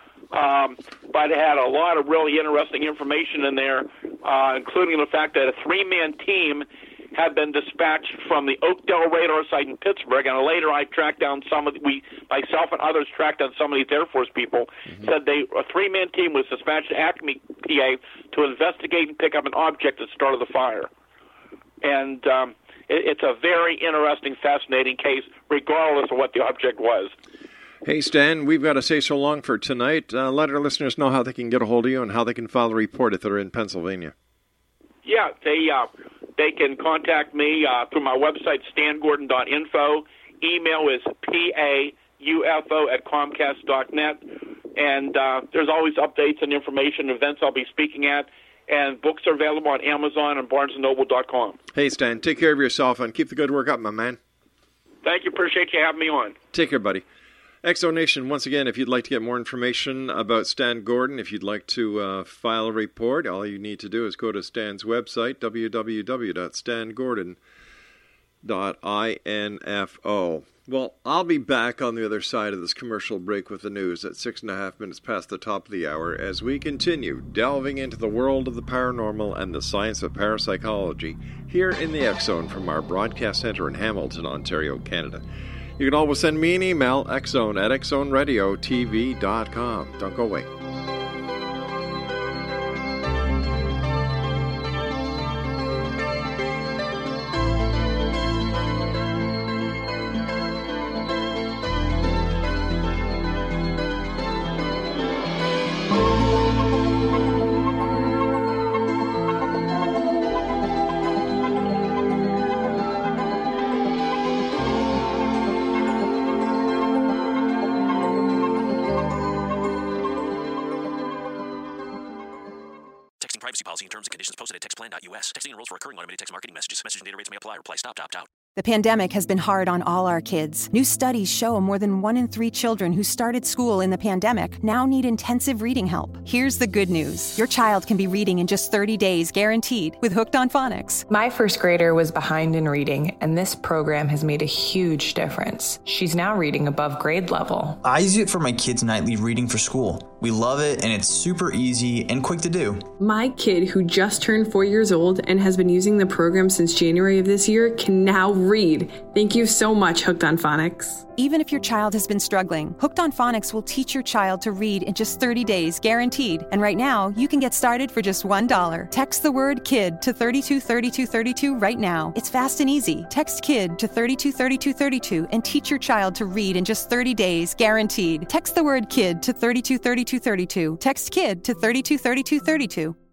um, but it had a lot of really interesting information in there, uh, including the fact that a three-man team had been dispatched from the Oakdale radar site in Pittsburgh, and later I tracked down some of the, we myself and others tracked down some of these Air Force people. Said they a three-man team was dispatched to Acme, PA, to investigate and pick up an object that started the fire. And um, it, it's a very interesting, fascinating case, regardless of what the object was. Hey, Stan, we've got to say so long for tonight. Uh, let our listeners know how they can get a hold of you and how they can file a report if they're in Pennsylvania. Yeah, they uh, they can contact me uh, through my website, stangordon.info. Email is paufo at comcast.net. And uh, there's always updates and information, events I'll be speaking at. And books are available on Amazon and BarnesandNoble.com. Hey, Stan, take care of yourself and keep the good work up, my man. Thank you. Appreciate you having me on. Take care, buddy. Exo Nation, once again, if you'd like to get more information about Stan Gordon, if you'd like to uh, file a report, all you need to do is go to Stan's website, www.stangordon.info. Well, I'll be back on the other side of this commercial break with the news at six and a half minutes past the top of the hour as we continue delving into the world of the paranormal and the science of parapsychology here in the X Zone from our broadcast center in Hamilton, Ontario, Canada. You can always send me an email, xzone at xzoneradiotv.com. Don't go away. Privacy policy and terms and conditions posted at textplan.us. Texting enrolls for recurring automated text marketing messages. Message and data rates may apply. Reply stop to opt out. The pandemic has been hard on all our kids. New studies show more than one in three children who started school in the pandemic now need intensive reading help. Here's the good news your child can be reading in just 30 days, guaranteed, with Hooked on Phonics. My first grader was behind in reading, and this program has made a huge difference. She's now reading above grade level. I use it for my kids' nightly reading for school. We love it, and it's super easy and quick to do. My kid, who just turned four years old and has been using the program since January of this year, can now read. Thank you so much, Hooked on Phonics. Even if your child has been struggling, Hooked on Phonics will teach your child to read in just 30 days, guaranteed. And right now, you can get started for just $1. Text the word KID to 323232 right now. It's fast and easy. Text KID to 323232 and teach your child to read in just 30 days, guaranteed. Text the word KID to 323232. Text KID to 323232.